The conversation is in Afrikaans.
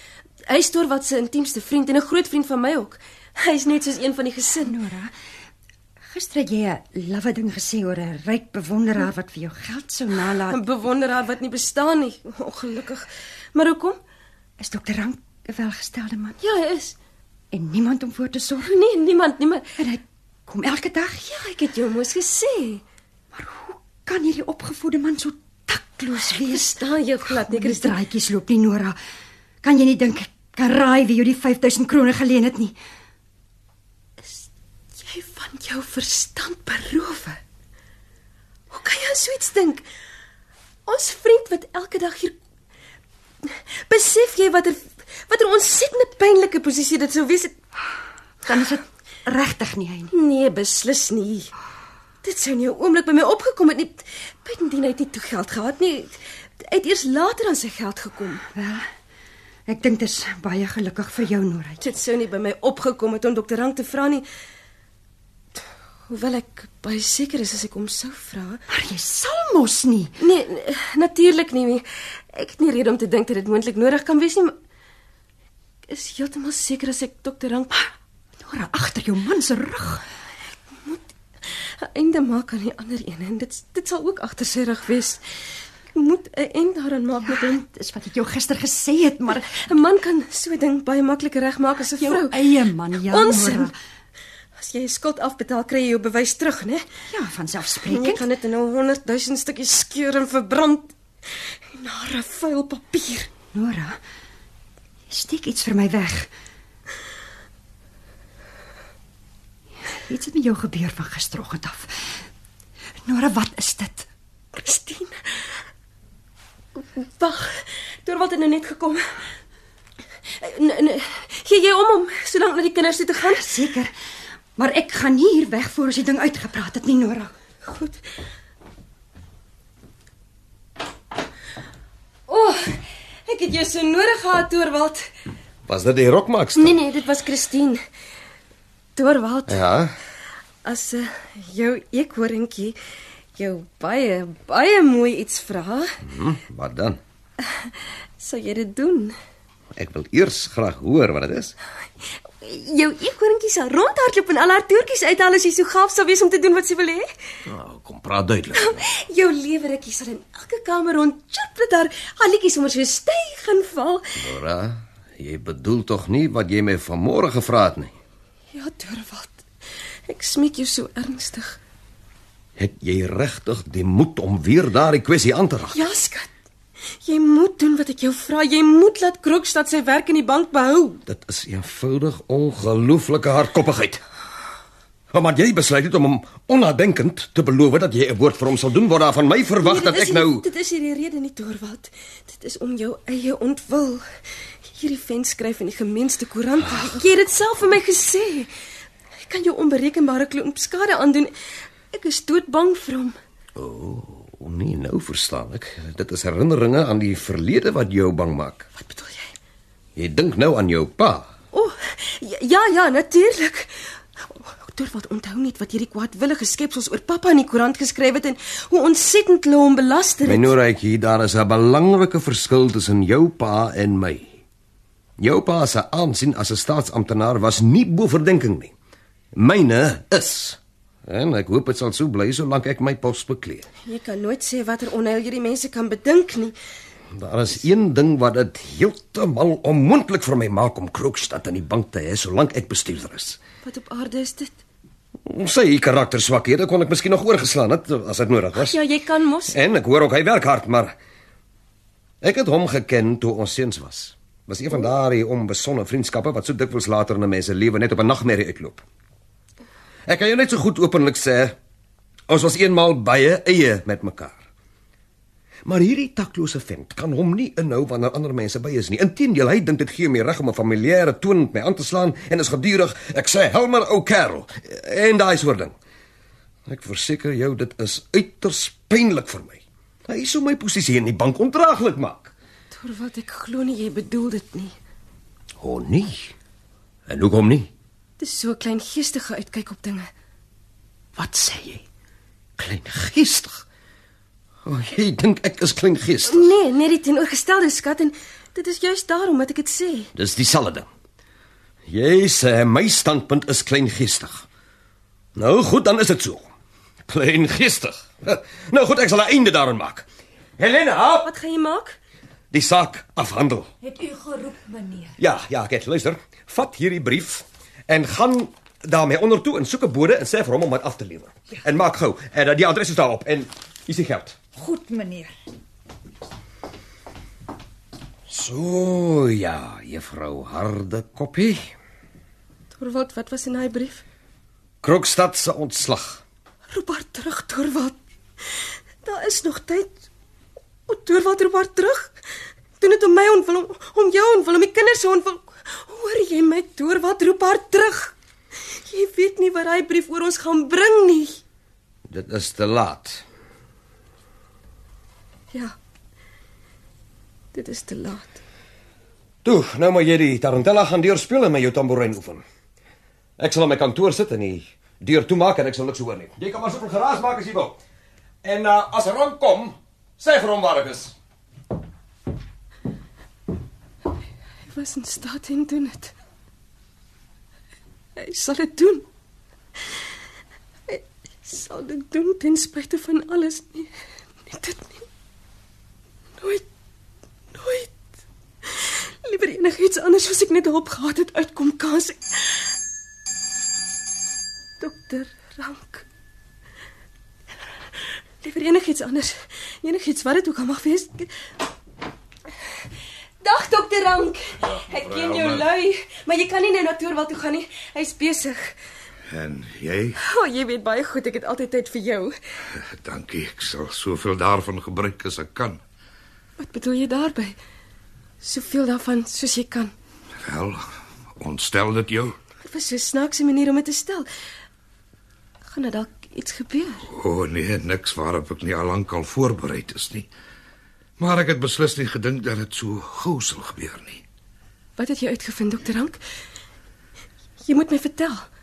Hy is deur wat sy intiemste vriend en 'n groot vriend van my ook. Hy is net soos een van die gesin. Nora, gister het jy 'n lawwe ding gesê oor 'n ryk bewonderaar wat vir jou geld sou nalat. 'n Bewonderaar wat nie bestaan nie, ongelukkig. Maar hoekom? Is dokter Rank 'n welgestelde man Ja, hy is. en niemand om voor te sorg? Nee, niemand, niemand. En hy kom elke dag? Ja, Ja, ek het jou mos gesê. kan hierdie opgevoede man so takloos wees? Verstaan jou glad nie, Ek is Christine. draadjies loop nie Nora. Kan jy nie dink ek kan raai wie jou die 5000 krone geleen het nie? Jy van jou verstand beroof. Hoe kan jy aan so iets dink? Ons vriend wat elke dag hier Besef jy watter watter ontsettende pynlike posisie dit sou wees? Dan is dit regtig nie hy nie. Nee, beslis nie. Dit sou nie 'n oomblik by my opgekom het nie. Bytendien hy het nie toe geld gehad nie. Hy het eers later aan sy geld gekom. Wel, ek dink dit is baie gelukkig vir jou Nora. Dit sou nie by my opgekom het om dokter Rank te vra nie. Hoewel ek baie seker is as ek hom sou vra. Maar jy sal mos nie. Nee, n- natuurlik nie. nie. Ek het nie rede om te dink dat dit moontlik nodig kan wees nie. maar Ek is heeltemal seker as ek dokter Rank Ah, Nora agter jou man se rug. Een einde maak aan die ander een en dit dit sal ook agter sy rug wees. Ek moet 'n eind daaraan maak met hom. Dit is wat ek jou gister gesê het, maar 'n Man kan so 'n ding baie maklik regmaak as 'n jou vrou. eie man, ja Onsin. Nora. As jy 'n skuld afbetaal, kry jy jou bewys terug, né? Ja, van En jy kan selfsprekend. dit in 'n 100 000 stukkies skeur en verbrand. Na 'n vuil papier. Nora, jy steek iets vir my weg. Iets het met jou gebeur van gisteroggend af. Nora, wat is dit? Christine. Wag. Dorwald het nou net gekom. Nee, nee. Gee jy om om solank na die kinders toe te gaan? Seker. Maar ek gaan nie hier weg voor as die ding uitgepraat het nie, Nora. Goed. Ek het jou so nodig gehad, Torwald. Was dit die rokmaakster? Nee nee, dit was Christine. Torwald, Ja. as uh, jou eekhoringkie jou baie baie mooi iets vra, Hm, Wat dan? sal jy dit doen? Ek wil eers graag hoor wat dit is. Jou eekhoringkie sal rondhardloop en al haar toertjies uithaal as jy so gaaf sou wees om te doen wat sy wil hê. Nou, kom praat duidelik. Jou leweretjie sal in elke kamer rond chirp dat haar halletjie sommer so styg en val. Nora, jy bedoel tog nie wat jy my vanmôre gevra het nie. Ja, Torwald. Ek smeek jou so ernstig. Het jy regtig die moed om weer daardie kwessie aan te raak? Ja, skat. Jy moet doen wat ek jou vra. Jy moet laat Krokstad sy werk in die bank behou. Dit is eenvoudig ongelooflike hardkoppigheid. Oh, Maar jy besluit het om hom onnadenkend te beloof dat jy 'n woord vir hom sal doen wat daar van my verwag Nee, dat dit ek is nou nie- Dit is hierdie rede nie, Torwald. Dit is om jou eie ontwil. Hierdie vent skryf in die gemeenste koerant. Jy het dit self vir my gesê. Ek kan jou onberekenbare klomp skade aandoen. Ek is doodbang vir hom. O nee, nou verstaan ek. Dit is herinneringe aan die verlede wat jou bang maak. Wat bedoel jy? Jy dink nou aan jou pa. O, oh, ja ja, natuurlik. Deur wat onthou net wat hierdie kwaadwillige skepsels oor pappa in die koerant geskryf het en hoe ontsettend hulle hom belaster My het. Noraitjie, daar is 'n belangrike verskil tussen jou pa en my. Jou pa se aansien as 'n staatsamptenaar was nie bo verdenking nie. Myne is. En ek hoop dit sal so bly solank ek my pos beklee. Jy kan nooit sê watter onheil hierdie mense kan bedink nie. Daar is een ding wat dit heeltemal onmoontlik vir my maak om Krookstad aan die bank te hê solank ek bestuurder is. Wat op aarde is dit? Sy karakterswakhede kon ek miskien nog oorgeslaan het as dit nodig was. Ja, jy kan mos. En ek hoor ook hy werk hard, maar ek het hom geken toe ons seuns was. Was een van daardie onbesonde vriendskappe wat so dikwels later in 'n mens se lewe net op 'n nagmerrie uitloop. Ek kan jou net so goed openlik sê, ons was eenmal baie eie met mekaar. Maar hierdie taklose vent kan hom nie inhou wanneer ander mense by is nie. Inteendeel, hy dink dit gee my reg om 'n familiêre toon met my aan te slaan en is gedurig, ek sê Helmer ou kerel en daai soort ding. Ek verseker jou dit is uiters pynlik vir my. Hy sou my posisie in die bank ondraaglik maak. Deur wat ek glo nie jy bedoel dit nie. O oh, nee. En hoekom nie? Dis so klein geestige uitkyk op dinge. Wat sê jy? Kleingeestig. O, oh, jy dink ek is kleingeestig. Nee, net die teenoorgestelde skat en dit is juist daarom wat ek dit sê. Dis dieselfde ding. Jy sê my standpunt is kleingeestig. Nou goed, dan is dit so. Kleingeestig. Nou goed, ek sal 'n einde daaraan maak. Helena, Wat gaan jy maak? die saak afhandel. Het u geroep, meneer? Ja, ja, Ket, luister. Vat hierdie brief en gaan daarmee onder toe en soek 'n bode en sê vir hom om dit af te lewer. En maak gou. En dat die adres is daarop en hier is die geld. Goed, meneer. So ja, juffrou Harde Koppie. Torwald, wat was in daai brief? Krokstad se ontslag. Roep haar terug, Torwald. Daar is nog tyd. O, Torwald, roep haar terug. Doen dit om my ontwil, om, om jou ontwil, om die kinders se ontwil. Hoor jy my, Torwald, roep haar terug. Jy weet nie wat daai brief oor ons gaan bring nie. Dit is te laat. Ja. Dit is te laat. Toe, nou moet jy die tarantella gaan deurspeel en met jou tamboerijn oefen. Ek sal aan my kantoor sit en die deur toemaak en ek sal niks hoor nie. Jy kan maar soveel geraas maak as jy wil. En uh, as Ron kom, sê vir hom waar ek is. Hy was in staat en doen dit. Hy sal dit doen. Hy sal dit doen ten spyte van alles nie. Nie dit nie. Nooit. Nooit. Liewer enigiets anders as ek net hulp gehad het uitkom kans. Dokter Rank. Liewer enigiets anders. Enigiets wat dit ook al mag wees. Dag dokter Rank. Ek ken jou Helmer. lui, maar jy kan nie nou na Toorwal toe gaan nie. Hy's besig. En jy? O, oh, jy weet baie goed ek het altyd tyd vir jou. Dankie, ek sal soveel daarvan gebruik as ek kan. Wat bedoel jy daarby? Soveel daarvan soos jy kan. Wel, ontstel dit jou. Dit was so 'n snaakse manier om dit te stel. Gaan dit dalk iets gebeur? O oh, nee, niks waarop ek nie al lank al voorberei is nie. Maar ek het beslis nie gedink dat dit so gou sal gebeur nie. Wat het jy uitgevind, dokter Hank? Jy moet my vertel.